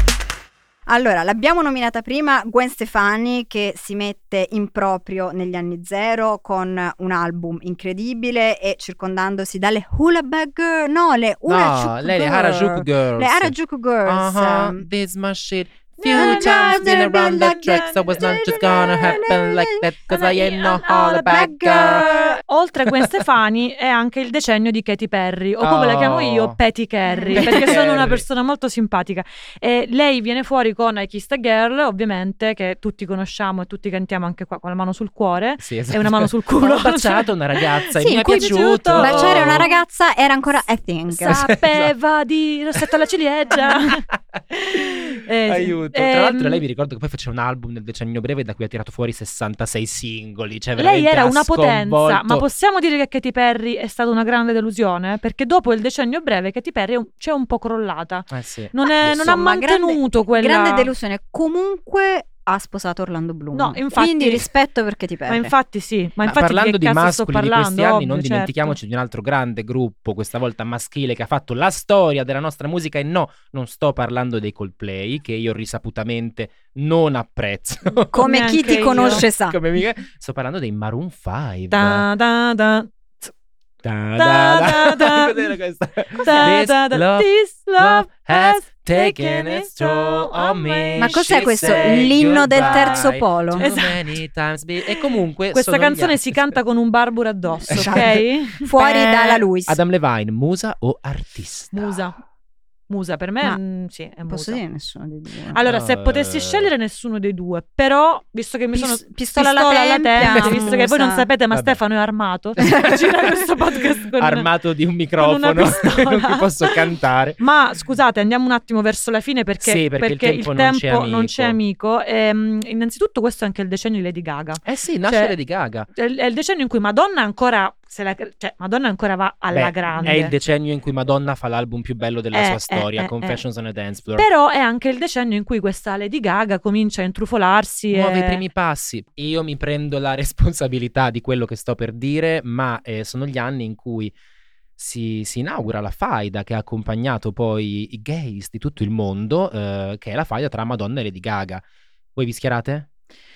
Allora, l'abbiamo nominata prima Gwen Stefani che si mette in proprio negli anni zero con un album incredibile e circondandosi dalle Hula Bag Girl, no, le Hula No, lei è Girl. Harajuku Girls. Le Harajuku Girls. Uh-huh, ehm. this machine. Few times been around the track, so it's not just gonna happen like that, cause I ain't no holla back girl. Oltre a Gwen Stefani è anche il decennio di Katy Perry, o come la Oh. chiamo io, Patty Carry, Patty perché sono una Carry. persona molto simpatica. E lei viene fuori con I Kissed a Girl, ovviamente, che tutti conosciamo e tutti cantiamo anche qua con la mano sul cuore. Sì, esatto. E una mano sul culo. Ho baciato una ragazza Sì, e mi in è cui piaciuto. Oh. Baciare una ragazza era ancora a thing. Sapeva di Rossetta la ciliegia. Eh, Aiuto. Tra ehm, l'altro, lei mi ricordo che poi faceva un album nel decennio breve da cui ha tirato fuori 66 singoli. Cioè, Lei veramente era ha una potenza, ma sconvolto- possiamo dire che Katy Perry è stata una grande delusione? Perché dopo il decennio breve Katy Perry è un- c'è un po' crollata. Eh sì. Non, è- non ha Insomma, grande- mantenuto quella... Grande delusione. Comunque ha sposato Orlando Bloom. No, infatti- Quindi rispetto perché ti Ma perdi. infatti sì, ma Ma infatti parlando che di cazzo mascoli sto di parlando? questi anni, Ovvio, non certo. dimentichiamoci di un altro grande gruppo, questa volta maschile, che ha fatto la storia della nostra musica. E no, non sto parlando dei Coldplay, che io risaputamente non apprezzo. Come Neanche chi ti io. conosce sa. Come mica- Sto parlando dei Maroon 5. Da, da, da, Da, da, da. Cos'era questa? da, This da, da. love This love has taken its toll on me. Ma cos'è She questo? said L'inno del goodbye terzo polo? too Esatto. many times be- E comunque Questa sono gli canzone altri. si canta con un barbaro addosso, ok? Esatto. Fuori Eh, dalla Luis. Adam Levine, musa o artista? Musa. Musa per me, Ma mm, sì, è Ah, Posso musa. dire nessuno dei due. Allora, se potessi Eh. scegliere nessuno dei due, però, visto che mi Pis- sono pistola, alla alla tempia, tempia, visto che voi non musa. sapete, ma Vabbè. Stefano è armato, gira questo podcast con Armato di un con una microfono, pistola. non vi posso cantare. Ma scusate, andiamo un attimo verso la fine perché, Sì, perché il tempo non c'è tempo non amico. c'è amico. Ehm, innanzitutto, questo è anche il decennio di Lady Gaga. Eh sì, nascere Cioè, di Gaga. È il è il decennio in cui Madonna ancora, se la- cioè, Madonna ancora va alla Beh, grande. È il decennio in cui Madonna fa l'album più bello della Eh, sua eh, storia, eh, eh. Confessions on a Dance Floor. Però è anche il decennio in cui questa Lady Gaga comincia a intrufolarsi. Muove e... i primi passi. Io mi prendo la responsabilità di quello che sto per dire, ma eh, sono gli anni in cui si, si inaugura la faida che ha accompagnato poi i gays di tutto il mondo, eh, che è la faida tra Madonna e Lady Gaga. Voi vi schierate?